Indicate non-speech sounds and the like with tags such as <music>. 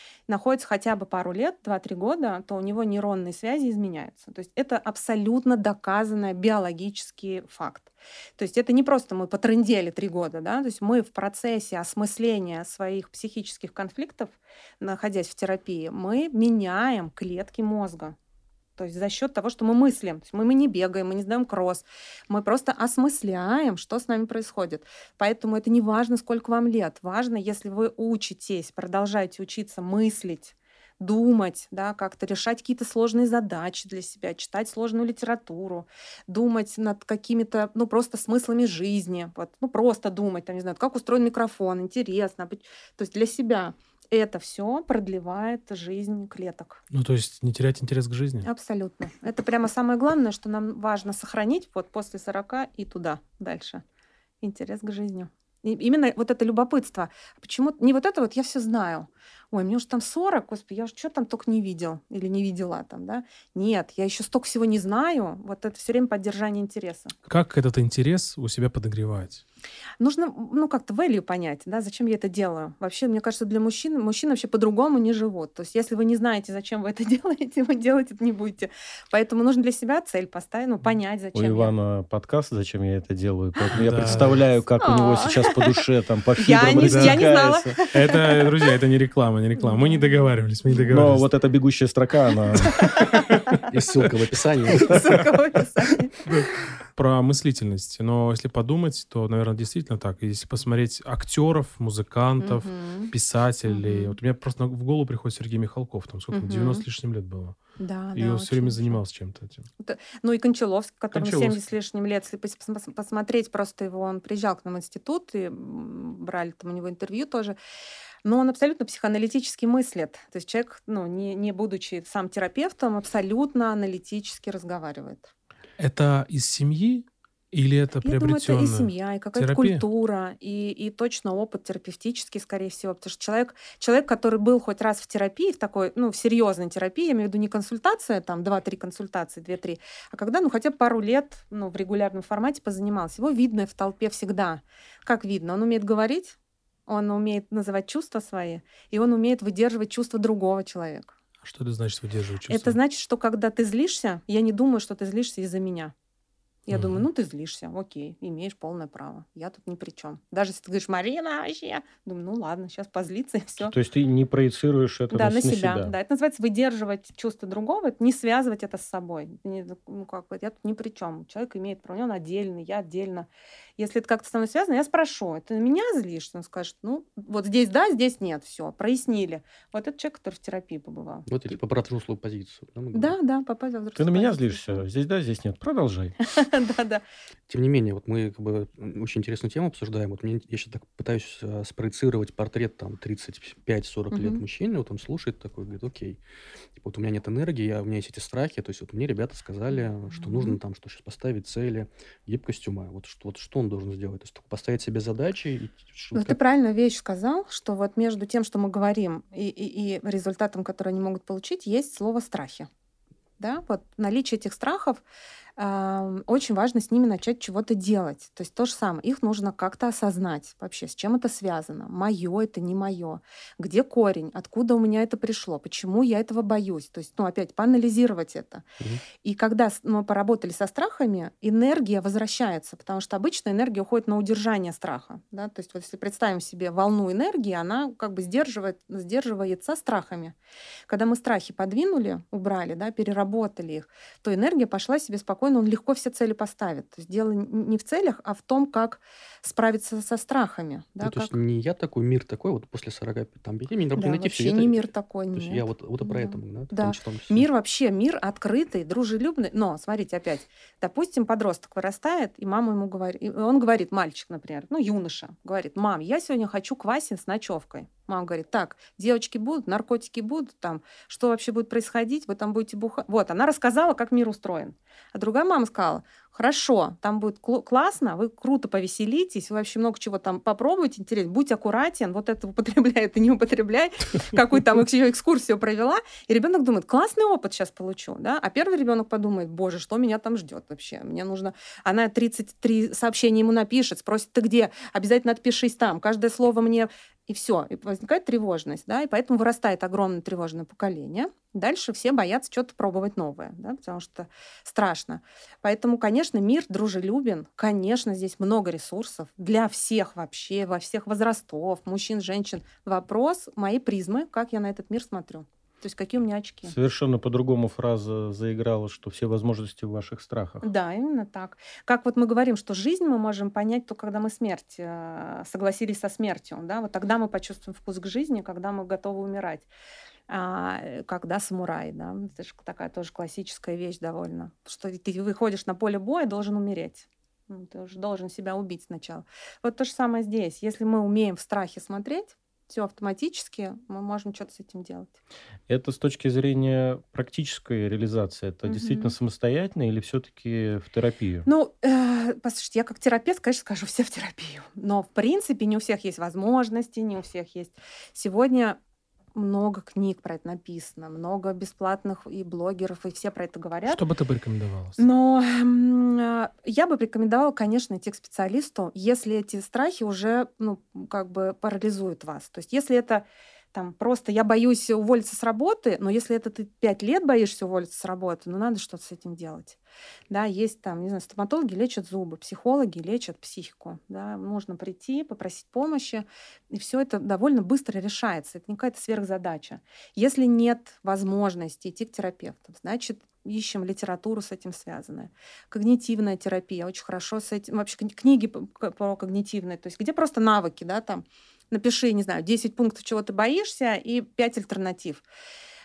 находится хотя бы пару лет, 2-3 года, то у него нейронные связи изменяются. То есть это абсолютно доказанный биологический факт. То есть это не просто мы потрындели три года, да, то есть мы в процессе осмысления своих психических конфликтов, находясь в терапии, мы меняем клетки мозга. То есть за счет того, что мы мыслим. Мы, мы не бегаем, мы не знаем кросс. Мы просто осмысляем, что с нами происходит. Поэтому это не важно, сколько вам лет. Важно, если вы учитесь, продолжаете учиться мыслить, думать, да, как-то решать какие-то сложные задачи для себя, читать сложную литературу, думать над какими-то, ну, просто смыслами жизни, вот, ну, просто думать, там, не знаю, как устроен микрофон, интересно, то есть для себя. Это все продлевает жизнь клеток. Ну, то есть не терять интерес к жизни. Абсолютно. Это прямо самое главное, что нам важно сохранить вот после 40 и туда дальше. Интерес к жизни. И именно вот это любопытство. Почему не вот это вот я все знаю. Ой, мне уже там 40, господи, я уже что там только не видел или не видела там, да? Нет, я еще столько всего не знаю. Вот это все время поддержание интереса. Как этот интерес у себя подогревать? Нужно, ну, как-то value понять, да, зачем я это делаю. Вообще, мне кажется, для мужчин, мужчины вообще по-другому не живут. То есть, если вы не знаете, зачем вы это <laughs> делаете, вы делать это не будете. Поэтому нужно для себя цель поставить, ну, понять, зачем У я. Ивана подкаст, зачем я это делаю. Поэтому я <laughs> представляю, как у него сейчас по <laughs> душе, там, по Я фибрам не- я не знала. Это, друзья, это не реклама, не реклама. Мы не договаривались, мы не Но договаривались. вот эта бегущая строка, она... <laughs> И ссылка в описании. <laughs> Ссылка в описании. Про мыслительность. Но если подумать, то, наверное, действительно так. Если посмотреть актеров, музыкантов, писателей. Вот у меня просто в голову приходит Сергей Михалков. Там сколько? Мгм. 90 с лишним лет было. Да, И да, он все время занимался чем-то этим. Ну и Кончаловский, которому Кончаловский. 70 с лишним лет, если пос- пос- посмотреть просто его, он приезжал к нам в институт, и брали там у него интервью тоже. Но он абсолютно психоаналитически мыслит. То есть человек, ну, не, не будучи сам терапевтом, абсолютно аналитически разговаривает. Это из семьи или это Я думаю, это и семья, и какая-то терапия? культура, и, и точно опыт терапевтический, скорее всего. Потому что человек, человек, который был хоть раз в терапии, в такой, ну, в серьезной терапии, я имею в виду не консультация, там, 2-3 консультации, 2-3, а когда, ну, хотя бы пару лет, ну, в регулярном формате позанимался. Его видно в толпе всегда. Как видно? Он умеет говорить, он умеет называть чувства свои, и он умеет выдерживать чувства другого человека. А Что это значит выдерживать Это чувства? значит, что когда ты злишься, я не думаю, что ты злишься из-за меня. Я думаю, Мгм. ну ты злишься, окей, имеешь полное право. Я тут ни при чем. Даже если ты говоришь, Марина, вообще, думаю, ну ладно, сейчас позлиться и все. То есть ты не проецируешь это Да, на, на с- на себя. Да, это называется выдерживать чувства другого, это не связывать это с собой. Не- ну, как я тут ни при чем. Человек имеет право, он отдельный, я отдельно. Если это как-то со мной связано, я спрошу, ты на меня злишься? Он скажет, ну, вот здесь да, здесь нет, все, прояснили. Вот это человек, который в терапии побывал. Вот я типа про взрослую позицию. да? Да, да, попасть во Ты на меня взрослую злишься? Здесь да, здесь нет. Продолжай. <laughs> Да, да. Тем не менее, вот мы как бы очень интересную тему обсуждаем. Вот мне, я сейчас так пытаюсь э, спроецировать портрет там 35-40 лет мужчины, вот он слушает такой, говорит, окей, вот у меня нет энергии, я, у меня есть эти страхи, то есть вот мне ребята сказали, что нужно там, что сейчас поставить цели, гибкость ума. Вот что, вот что он должен сделать? То есть только поставить себе задачи и Ну, ты правильно вещь сказал, что вот между тем, что мы говорим, и, и, и результатом, который они могут получить, есть слово страхи. Да, вот наличие этих страхов очень важно с ними начать чего-то делать. То есть то же самое. Их нужно как-то осознать вообще, с чем это связано. Мое это не мое. Где корень? Откуда у меня это пришло? Почему я этого боюсь? То есть, ну, опять, поанализировать это. Мгм. И когда мы поработали со страхами, энергия возвращается, потому что обычно энергия уходит на удержание страха. Да? То есть вот если представим себе волну энергии, она как бы сдерживает, сдерживается страхами. Когда мы страхи подвинули, убрали, да, переработали их, то энергия пошла себе спокойно, он легко все цели поставит. То есть дело не в целях, а в том, как справиться со страхами. Да, Ну, то есть как- не я такой, мир такой, вот после 45 там, пяти, мне надо да, найти все вообще не мир такой, То есть нет. я вот, вот про Да. это, да? Да. том. Мир вообще, мир открытый, дружелюбный. Но, смотрите, опять, допустим, подросток вырастает, и мама ему говорит, он говорит, мальчик, например, ну, юноша, говорит, мам, я сегодня хочу квасин с ночевкой. Мама говорит, так, девочки будут, наркотики будут, там, что вообще будет происходить, вы там будете бухать. Вот, она рассказала, как мир устроен. А другая мама сказала, хорошо, там будет классно, вы круто повеселитесь, вы вообще много чего там попробуйте, интересно, будь аккуратен, вот это употребляй, это не употребляй, <laughs> какую там экскурсию провела, и ребенок думает, классный опыт сейчас получу, да, а первый ребенок подумает, боже, что меня там ждет вообще, мне нужно, она 33 сообщения ему напишет, спросит, ты где, обязательно отпишись там, каждое слово мне, и все, и возникает тревожность, да, и поэтому вырастает огромное тревожное поколение. Дальше все боятся что-то пробовать новое, да, потому что страшно. Поэтому, конечно, мир дружелюбен, конечно, здесь много ресурсов для всех вообще, во всех возрастов, мужчин, женщин. Вопрос моей призмы, как я на этот мир смотрю. То есть какие у меня очки. Совершенно по-другому фраза заиграла, что все возможности в ваших страхах. Да, именно так. Как вот мы говорим, что жизнь мы можем понять только когда мы смерть, э, согласились со смертью, да, вот тогда мы почувствуем вкус к жизни, когда мы готовы умирать. А, э, когда самурай, да, это же такая тоже классическая вещь довольно, что ты выходишь на поле боя, должен умереть. Ну, Ты уже должен себя убить сначала. Вот то же самое здесь. Если мы умеем в страхе смотреть, все автоматически, мы можем что-то с этим делать. Это с точки зрения практической реализации. Это Мгм. действительно самостоятельно или все-таки в терапию? Ну, э, послушайте, я как терапевт, конечно, скажу <laughs> все в терапию. Но, в принципе, не у всех есть возможности, не у всех есть. Сегодня много книг про это написано, много бесплатных и блогеров, и все про это говорят. Что бы ты порекомендовала? Но э, я бы рекомендовала, конечно, идти к специалисту, если эти страхи уже, ну, как бы парализуют вас. То есть если это там просто я боюсь уволиться с работы, но если это ты пять лет боишься уволиться с работы, ну надо что-то с этим делать. Да, есть там, не знаю, стоматологи лечат зубы, психологи лечат психику. Да, можно прийти, попросить помощи, и все это довольно быстро решается. Это не какая-то сверхзадача. Если нет возможности идти к терапевту, значит, ищем литературу с этим связанную. Когнитивная терапия очень хорошо с этим. Вообще кни- книги по, к- по когнитивной, то есть где просто навыки, да, там напиши, не знаю, 10 пунктов, чего ты боишься, и 5 альтернатив.